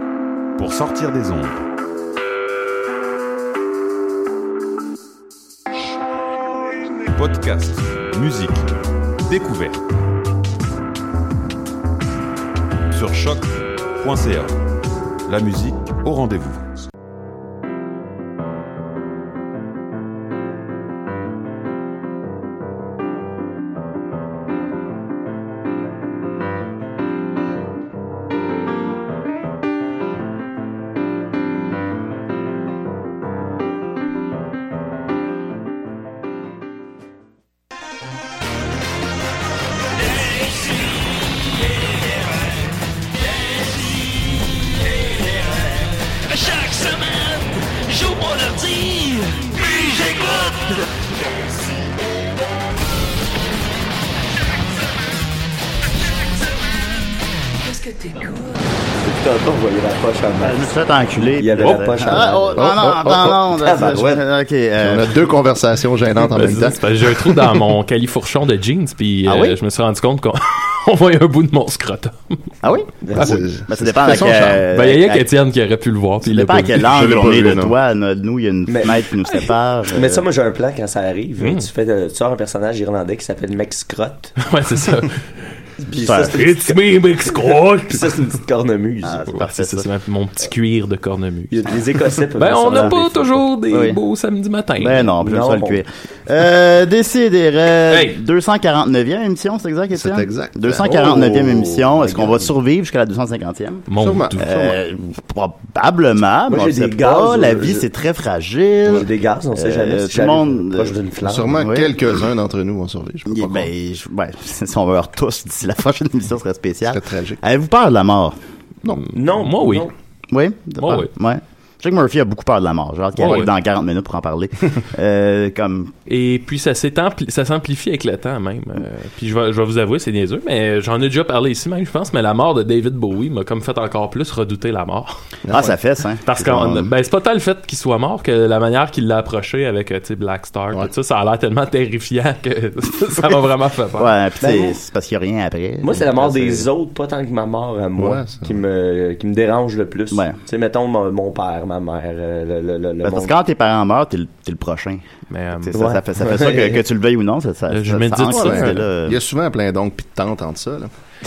pour sortir des ondes. Podcast, musique, découverte. Sur choc.ca. La musique au rendez-vous. Chaque semaine, j'ouvre mon ordi, puis j'écoute. Tantôt, vous voyez la poche à Euh, Je me suis fait enculer. Il y avait Oh, la poche à Ah, oh, Oh, ah, non, oh, oh, attends, oh, non, tabarouette. je- ok, euh, On a deux conversations gênantes en même temps. Ben, C'est parce que J'ai un trou dans mon califourchon de jeans, puis euh, Ah oui? je me suis rendu compte qu'on on voyait un bout de mon scrotum. Ah oui? Ah, c'est- Ben, ça dépend à c'est son quel- charme. ben, il y a à- qu'Étienne qui aurait pu le voir, puis Ça il l'a dépend pas à vu. quel Je angle l'ai on pas est vu, de non. toi. no- Nous, il y a une Mais- fenêtre qui nous sépare. Mais euh, ça, moi, j'ai un plan quand ça arrive. Tu fais, de- tu sors un personnage irlandais qui s'appelle Max Scott. Ouais, c'est ça. Puis ça, c'est une petite- It's me, big scroll! puis ça, c'est une petite cornemuse. Ah, c'est Ouais, parfait, c'est ça. ça, c'est ma- mon petit cuir de cornemuse. Il y a- Les Écossais peuvent Ben, faire on ça. n'a pas toujours des Oui. beaux samedis matins. Ben non, j'aime Non, ça le bon. cuir. Euh, décidez, Hey! 249e émission, c'est exact, Étienne? C'est exact. 249e Oh, émission. Est-ce qu'on va regarde. survivre jusqu'à la 250e? Mon Sûrement. Dieu. Euh, probablement, mais j'ai on le des sait gaz, pas. La euh, vie, je- c'est très fragile. J'ai des gaz, on sait Euh, jamais si tout le j'arrive monde, proche euh, d'une flamme. Sûrement Oui. quelques-uns d'entre nous vont survivre. Je peux Yeah, pas croire. ben, je- ouais, si on veut avoir tous d'ici la prochaine émission serait spéciale. Ce serait tragique. Avez-vous peur de la mort? Non, Moi, oui. non. Oui? Moi, oui. Ouais. Jake Murphy a beaucoup peur de la mort. Genre, qu'il Ouais, arrive ouais. dans 40 minutes pour en parler. euh, comme, Et puis ça s'est ampli- ça s'amplifie avec le temps même. Euh, puis je vais, je vais vous avouer, c'est niaiseux, mais j'en ai déjà parlé ici même, je pense, mais la mort de David Bowie m'a comme fait encore plus redouter la mort. ah, ça fesse, hein? Parce que ben, c'est pas tant le fait qu'il soit mort que la manière qu'il l'a approché avec euh, tu sais, Black Star. Ouais. tout Ça, ça a l'air tellement terrifiant que ça m'a vraiment fait peur. Ouais, pis Ben, c'est- moi- c'est parce qu'il n'y a rien après. Moi, c'est la mort Ça, des autres, pas tant que ma mort à moi, Ouais, ça. qui, me, qui me dérange le plus. Ouais. Tu sais, mettons mon, mon père, ma mère, euh, le, le, le, le Ben, parce monde. que quand tes parents meurent, t'es le, t'es le prochain. Mais, euh, C'est Ça, Ouais. ça fait ça, fait ça que, que tu le veuilles ou non. Ça, ça, Euh, je ça, médite ça, ancre ça, cette ouais. idée-là, euh, Il y a souvent plein d'oncles pis de tantes entre ça. Là.